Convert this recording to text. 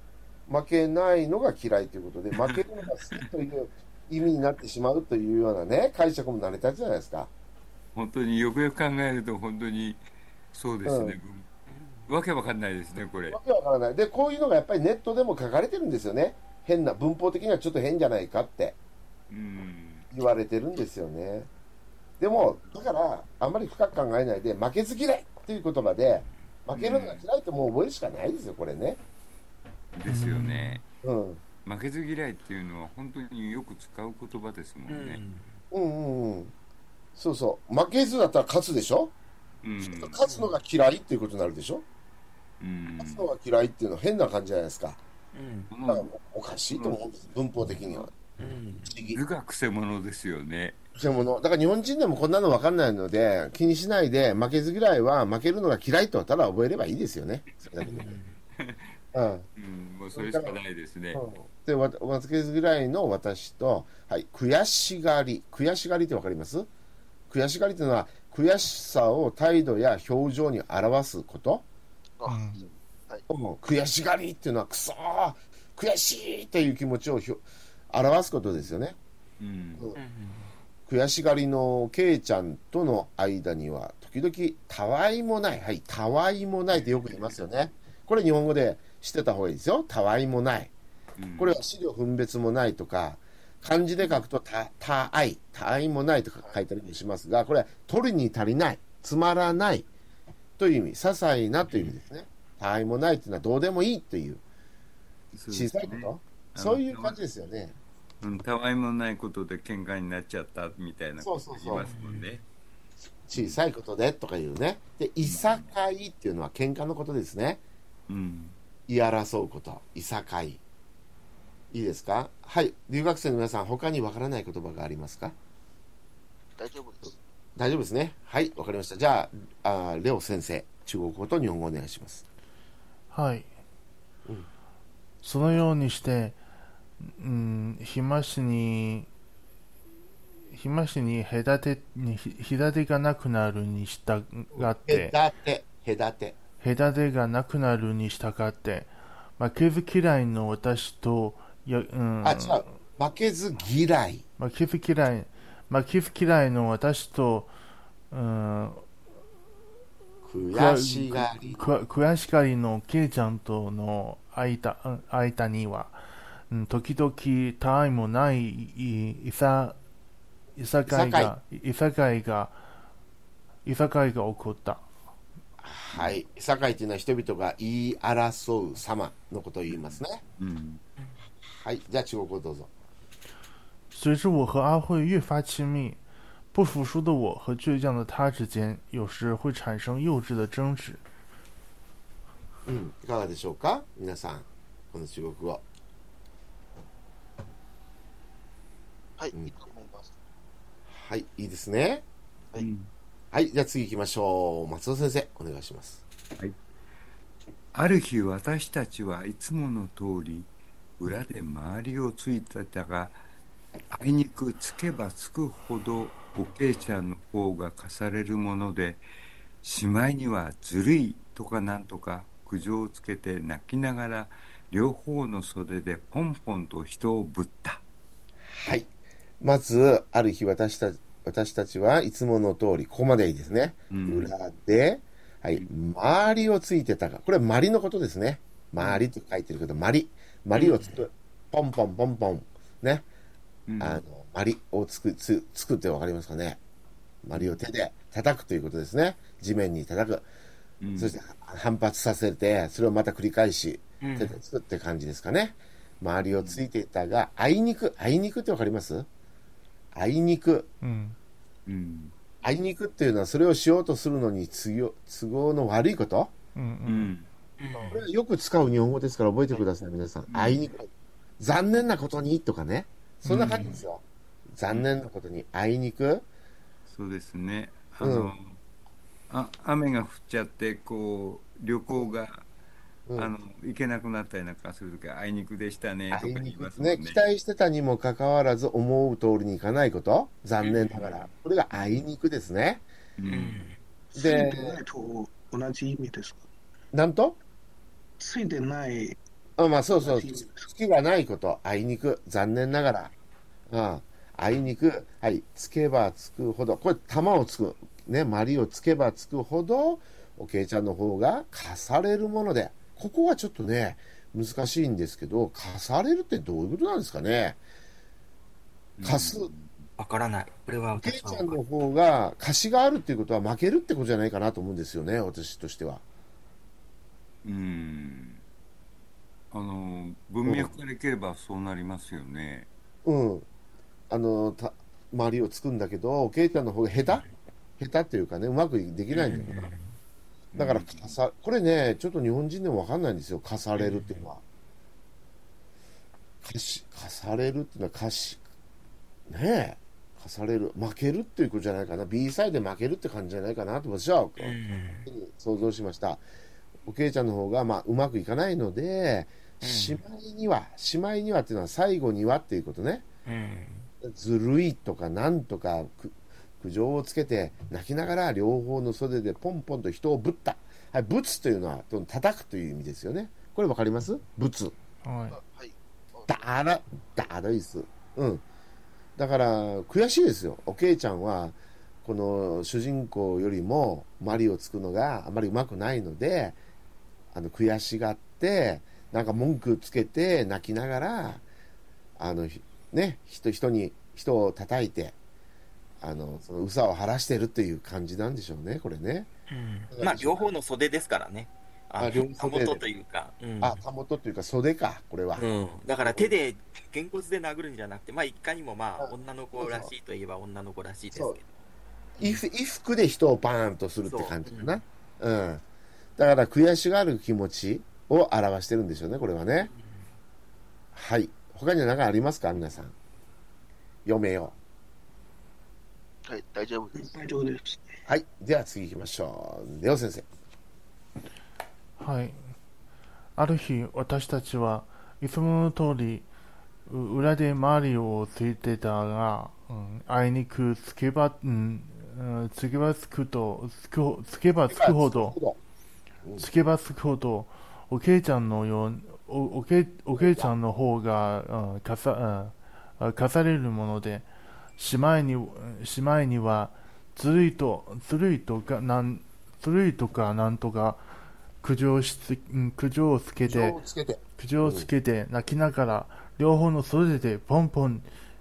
負けないのが嫌いということで、負けるのが好きという意味になってしまうというようなね、解釈も成り立つじゃないですか。本当によくよく考えると、本当にそうですね。わけわかんないですね、これわ。けわからない。で、こういうのがやっぱりネットでも書かれてるんですよね。変な、文法的にはちょっと変じゃないかってうん。言われてるんですよね。でも、だから、あんまり深く考えないで、負けず嫌いっていう言葉で、負けるのが嫌いってもう覚えるしかないですよ、これね。ですよね。うん。負けず嫌いっていうのは本当によく使う言葉ですもうんんね。うんうんうん。そうそう。負けずだったら勝つでしょ？うん。勝つのが嫌いっていうことになるでしょ？うん。勝つのが嫌いっていうのは変な感じじゃないですか。うんだからおかしいと思うんです、文法的には。うん不思議図がくせ者ですよね。くもの。だから日本人でもこんなの分かんないので、気にしないで、負けず嫌いは負けるのが嫌いとただ覚えればいいですよね。それだけで。うん。うん。もうそれしかないですね。で、わ負けず嫌いの私と、はい、悔しがり。悔しがりって分かります？悔しがりというのは、悔しさを態度や表情に表すこと？あ、うん悔しがりっていうのは、くそー悔しいという気持ちをひょ表すことですよね。うん。悔しがりのケイちゃんとの間には、時々、たわいもない。はい、たわいもないってよく言いますよね。これ日本語で知ってた方がいいですよ。たわいもない。うんこれは資料分別もないとか、漢字で書くとた、たあい、たあいもないとか書いたりもしますが、これは取りに足りない、つまらないという意味、些細なという意味ですね。たあいもないというのはどうでもいいという小さいこと、そういう感じですよね。うん、たわいもないことで喧嘩になっちゃったみたいなことそうそうそう言いますもんね。小さいことでとかいうね。で、いさかいっていうのは喧嘩のことですね。うん。言い争うこと、いさかい。いいですか？はい。留学生の皆さん、他にわからない言葉がありますか？大丈夫です。大丈夫ですね。はい、わかりました。じゃあ、あーレオ先生、中国語と日本語お願いします。はい、うんそのようにして、うん、日増しに日増しに隔てにひ隔てがなくなるに従って隔て、隔て。隔てがなくなるに従って負けず嫌いの私とや、うん、あ、違う。負けず嫌い。負けず嫌い負けず嫌いの私と、うん、悔しがり。く悔しがりのケイちゃんとの間うん間には、うん時々たわいもないいいさいさかいがいさかいがいさかいが起こったはい。堺というのは人々が言い争う様のことを言いますね。うん。はい。じゃあ中国語どうぞ。随着我和阿慧越发亲密，不服输的我和倔强的他之间，有时会产生幼稚的争执。うん。いかがでしょうか皆さん。この中国語。はい、うんいいと思います。はい。いいですね。はいはい。じゃあ次行きましょう。松尾先生、お願いします。はいある日私たちはいつもの通り裏で周りをついてたがあいにくつけばつくほどおけいちゃんの方が課されるものでしまいにはずるいとかなんとか苦情をつけて泣きながら両方の袖でポンポンと人をぶった。はい。まず、ある日私たち、私たちはいつもの通り、ここまでいいですね。うん裏で、はい、周りをついてたが、これ、周りのことですね。周りって書いてるけど、周り。周りをつく、ポンポンポンポン。ね。うんあの、周りをつく、つ、つくってわかりますかね。周りを手で叩くということですね。地面に叩く。うんそして反発させて、それをまた繰り返し、うん手でつくって感じですかね。周りをついていたが、あいにく、あいにくってわかります？あいにく。うん。うんあいにくっていうのは、それをしようとするのに都合都合の悪いこと？うん。ううん。んこれはよく使う日本語ですから覚えてください、皆さん。あいにく。残念なことにとかね。そんな感じですよ。残念なことに、あいにく。そうですねあの、うんあ雨が降っちゃってこう旅行が、うんあの行けなくなったりなんかするときあいにくでしたねあとか言いにくいますねね。期待してたにもかかわらず思う通りにいかないこと。残念ながら。これがあいにくですね。うんで、と同じ意味ですか？なんと？ついてない、あまあそうそう。月がないこと。あいにく。残念ながら。ああいにく。はい。つけばつくほど。これ、玉をつく。ね、まりをつけばつくほど、おけいちゃんの方が貸されるもので。ここはちょっとね、難しいんですけど、貸されるってどういうことなんですかね。貸す。わからない。これはおけい私はちゃんの方が貸しがあるっていうことは負けるってことじゃないかなと思うんですよね、私としては。うんあの文脈からいければそうなりますよねうん。あの、た、周りをつくんだけど、ケイちゃんの方が下手？下手っていうかね、うまくできないんだよな。だから、かさ、これね、ちょっと日本人でもわかんないんですよ。貸されるっていうのは。貸し、貸されるっていうのは貸し、ねえ、貸される。負けるっていうことじゃないかな。B サイで負けるって感じじゃないかなと私はうん想像しました。おけいちゃんの方が、まあ、うまくいかないので、しまいには、しまいにはっていうのは最後にはっていうことね。うんずるいとかなんとかく苦情をつけて泣きながら両方の袖でポンポンと人をぶった。はい、ぶつというのは叩くという意味ですよね。これわかります？ぶつ。ははい。だら、だるいっす。うん。だから悔しいですよ。おけいちゃんはこの主人公よりもマリをつくのがあまりうまくないので、あの悔しがって、なんか文句つけて泣きながら、あの、ひね、人、人に、人を叩いて、あの、その、うさを晴らしてるっていう感じなんでしょうね、これね。うんまあ、両方の袖ですからね。ああ両方袖もとというか。うんあ、たもとっていうか袖か、これは。うん、だから手で、げんこつで殴るんじゃなくて、まあ、いかにもまあ、あ女の子らしいといえば女の子らしいですけど。衣服衣服で人をバーンとするって感じかな。うん。だから悔しがる気持ちを表してるんでしょうね、これはね。はい。他には何かありますか？皆さん。読めよはい、大丈夫です。大丈夫です。う。はい。では次行きましょう。レオ先生。い。はい。ある日、私たちはいつもの通り、う裏で周りをついてたが、うん、あいにくつけば、うん、うんつけばつくと、つくほつけばつくほど、つけばつくほど、おけいちゃんのよう、おおけおけいちゃんの方が、うん、かさ、うん、課されるもので、しまいに、しまいには、ずるいと、ずるいとか、なん、ずるいとか、なんとか、苦情しつ、うん苦情をつけてを、つけて。苦情をつけて、泣きながら、両方の袖でポンポン、